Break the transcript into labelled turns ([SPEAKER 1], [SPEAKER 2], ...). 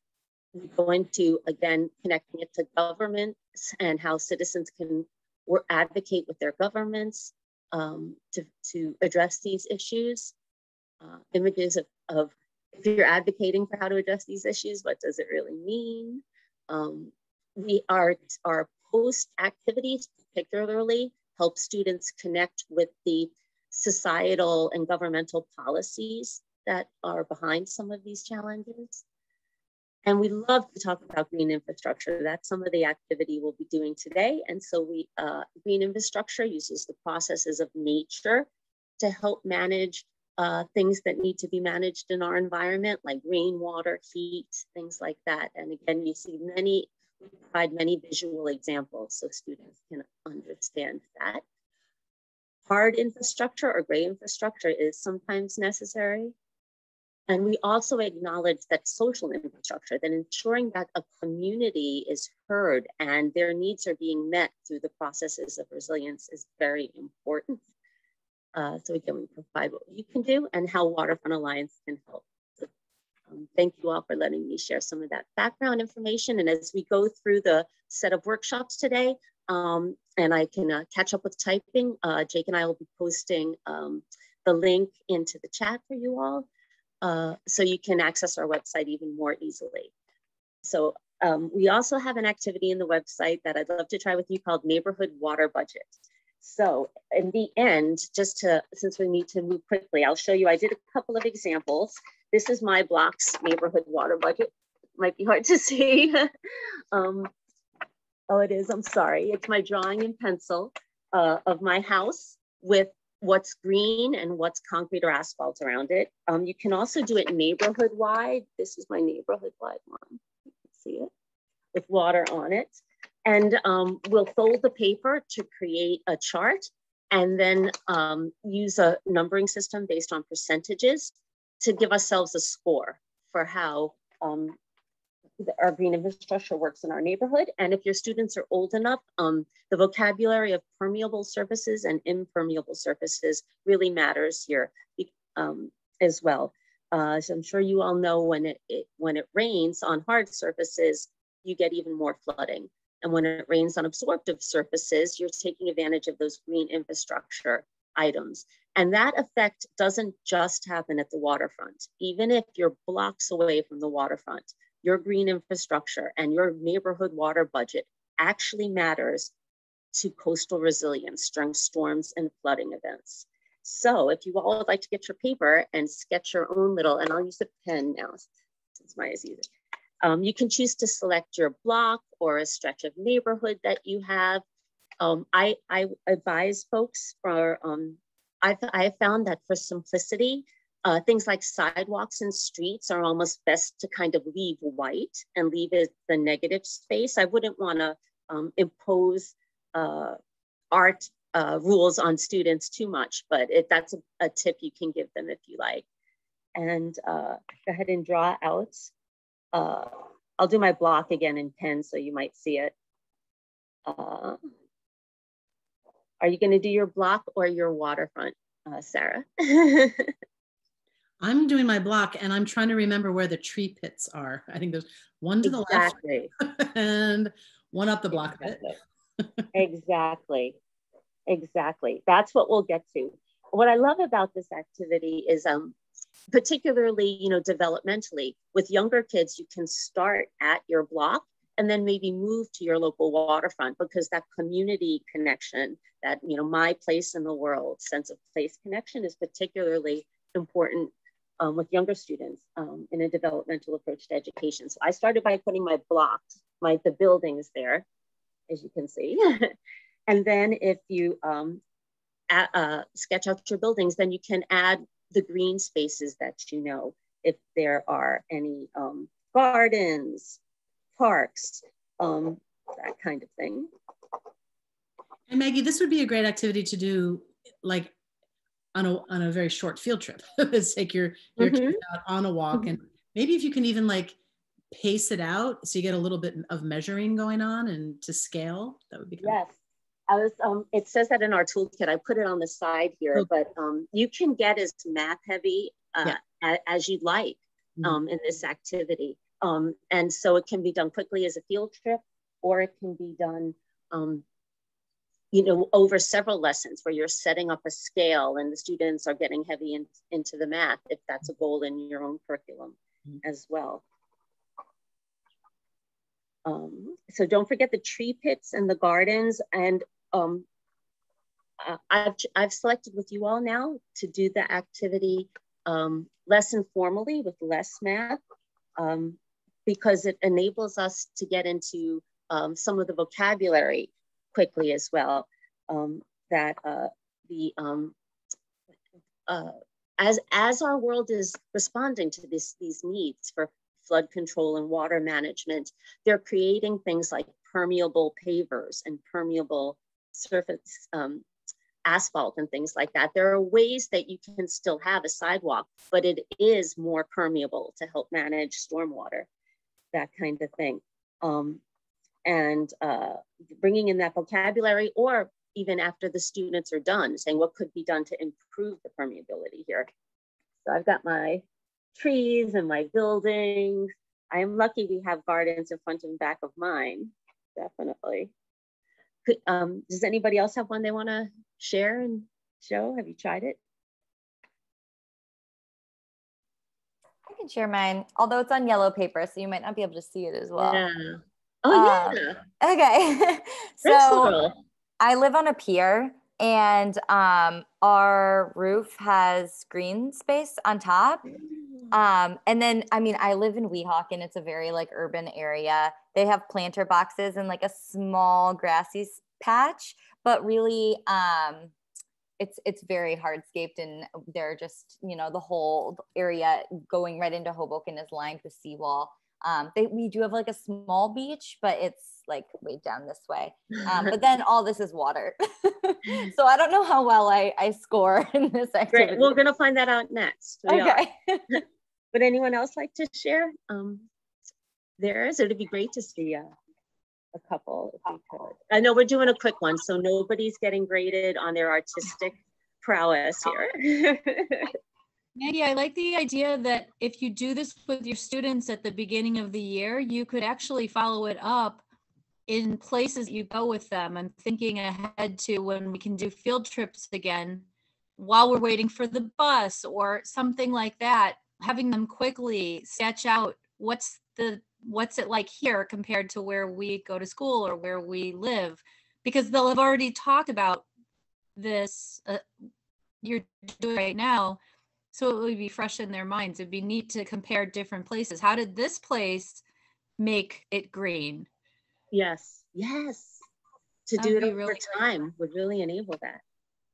[SPEAKER 1] we go into, again, connecting it to governments and how citizens can work, advocate with their governments um, to, to address these issues. Uh, images of, of if you're advocating for how to address these issues, what does it really mean? Um, we are, our post activities particularly help students connect with the societal and governmental policies that are behind some of these challenges. And we love to talk about green infrastructure. That's some of the activity we'll be doing today. And so we, uh, green infrastructure uses the processes of nature to help manage uh, things that need to be managed in our environment, like rainwater, heat, things like that. And again, you see many, provide many visual examples so students can understand that. Hard infrastructure or gray infrastructure is sometimes necessary. And we also acknowledge that social infrastructure, that ensuring that a community is heard and their needs are being met through the processes of resilience is very important. Uh, so again, we provide what you can do and how Waterfront Alliance can help. So, um, thank you all for letting me share some of that background information. And as we go through the set of workshops today, um, and I can uh, catch up with typing, uh, Jake and I will be posting um, the link into the chat for you all. Uh, so you can access our website even more easily. So um, we also have an activity in the website that I'd love to try with you called Neighborhood Water Budget. So in the end, just to, since we need to move quickly, I'll show you, I did a couple of examples. This is my block's neighborhood water budget. Might be hard to see. um, oh, it is, I'm sorry. It's my drawing in pencil uh, of my house with what's green and what's concrete or asphalt around it. Um, you can also do it neighborhood wide. This is my neighborhood wide one. You can see it with water on it. And um, we'll fold the paper to create a chart and then um, use a numbering system based on percentages to give ourselves a score for how um, our green infrastructure works in our neighborhood. And if your students are old enough, um, the vocabulary of permeable surfaces and impermeable surfaces really matters here um, as well. Uh, so I'm sure you all know when it, it, when it rains on hard surfaces, you get even more flooding. And when it rains on absorptive surfaces, you're taking advantage of those green infrastructure items. And that effect doesn't just happen at the waterfront. Even if you're blocks away from the waterfront, your green infrastructure and your neighborhood water budget actually matters to coastal resilience during storms and flooding events. So if you all would like to get your paper and sketch your own little, and I'll use a pen now since mine is easy. Um, you can choose to select your block or a stretch of neighborhood that you have. Um, I, I advise folks for, um, I, I found that for simplicity, uh, things like sidewalks and streets are almost best to kind of leave white and leave it the negative space. I wouldn't want to um, impose uh, art uh, rules on students too much, but it, that's a, a, tip you can give them if you like. And uh, go ahead and draw out. Uh, I'll do my block again in pen so you might see it. Uh, are you going to do your block or your waterfront, uh, Sarah?
[SPEAKER 2] I'm doing my block and I'm trying to remember where the tree pits are. I think there's one to exactly. the left and one up the block
[SPEAKER 1] exactly. exactly. Exactly. That's what we'll get to. What I love about this activity is um particularly, you know, developmentally with younger kids, you can start at your block and then maybe move to your local waterfront because that community connection, that, you know, my place in the world sense of place connection is particularly important um, with younger students um, in a developmental approach to education. So I started by putting my blocks, my the buildings there, as you can see. and then if you um, at, uh, sketch out your buildings, then you can add the green spaces that you know, if there are any um, gardens, parks, um, that kind of thing.
[SPEAKER 2] And Maggie, this would be a great activity to do like on a on a very short field trip. Let's take your your mm-hmm. out on a walk, mm-hmm. and maybe if you can even like pace it out so you get a little bit of measuring going on and to scale, that would be good.
[SPEAKER 1] Yes. I was, um, it says that in our toolkit. I put it on the side here, okay. but um, you can get as math heavy uh, yeah. as you'd like mm-hmm. um, in this activity. Um, and so it can be done quickly as a field trip, or it can be done um, you know, over several lessons where you're setting up a scale and the students are getting heavy in, into the math, if that's a goal in your own curriculum mm -hmm. as well. Um, so don't forget the tree pits and the gardens. And um, uh, I've, I've selected with you all now to do the activity um, less informally with less math um, because it enables us to get into um, some of the vocabulary quickly as well. Um, that uh, the um, uh, as as our world is responding to this these needs for flood control and water management, they're creating things like permeable pavers and permeable surface um, asphalt and things like that. There are ways that you can still have a sidewalk, but it is more permeable to help manage stormwater, that kind of thing. Um, and uh, bringing in that vocabulary or even after the students are done, saying what could be done to improve the permeability here. So I've got my trees and my buildings. I am lucky we have gardens in front and back of mine, definitely. Could, um, does anybody else have one they want to share and show? Have you tried it?
[SPEAKER 3] I can share mine, although it's on yellow paper, so you might not be able to see it as well.
[SPEAKER 1] Yeah. Oh um, yeah.
[SPEAKER 3] Okay. so I live on a pier and um, our roof has green space on top. Mm. Um, and then I mean I live in Weehawken. It's a very like urban area. They have planter boxes and like a small grassy patch, but really um it's it's very hardscaped and they're just you know the whole area going right into Hoboken is lined with seawall. Um, they, we do have like a small beach, but it's like way down this way. Um, but then all this is water. so I don't know how well I, I score in this activity.
[SPEAKER 1] Great. We're going to find that out next. We okay. Would anyone else like to share um, theirs? It'd be great to see a, a couple if we could. I know we're doing a quick one, so nobody's getting graded on their artistic prowess here.
[SPEAKER 4] Maggie, I like the idea that if you do this with your students at the beginning of the year, you could actually follow it up in places you go with them. I'm thinking ahead to when we can do field trips again while we're waiting for the bus or something like that, having them quickly sketch out what's the what's it like here compared to where we go to school or where we live because they'll have already talked about this uh, you're doing right now so it would be fresh in their minds it'd be neat to compare different places how did this place make it green.
[SPEAKER 1] Yes, yes. To
[SPEAKER 4] That'd
[SPEAKER 1] do it over
[SPEAKER 4] really
[SPEAKER 1] time would really enable that.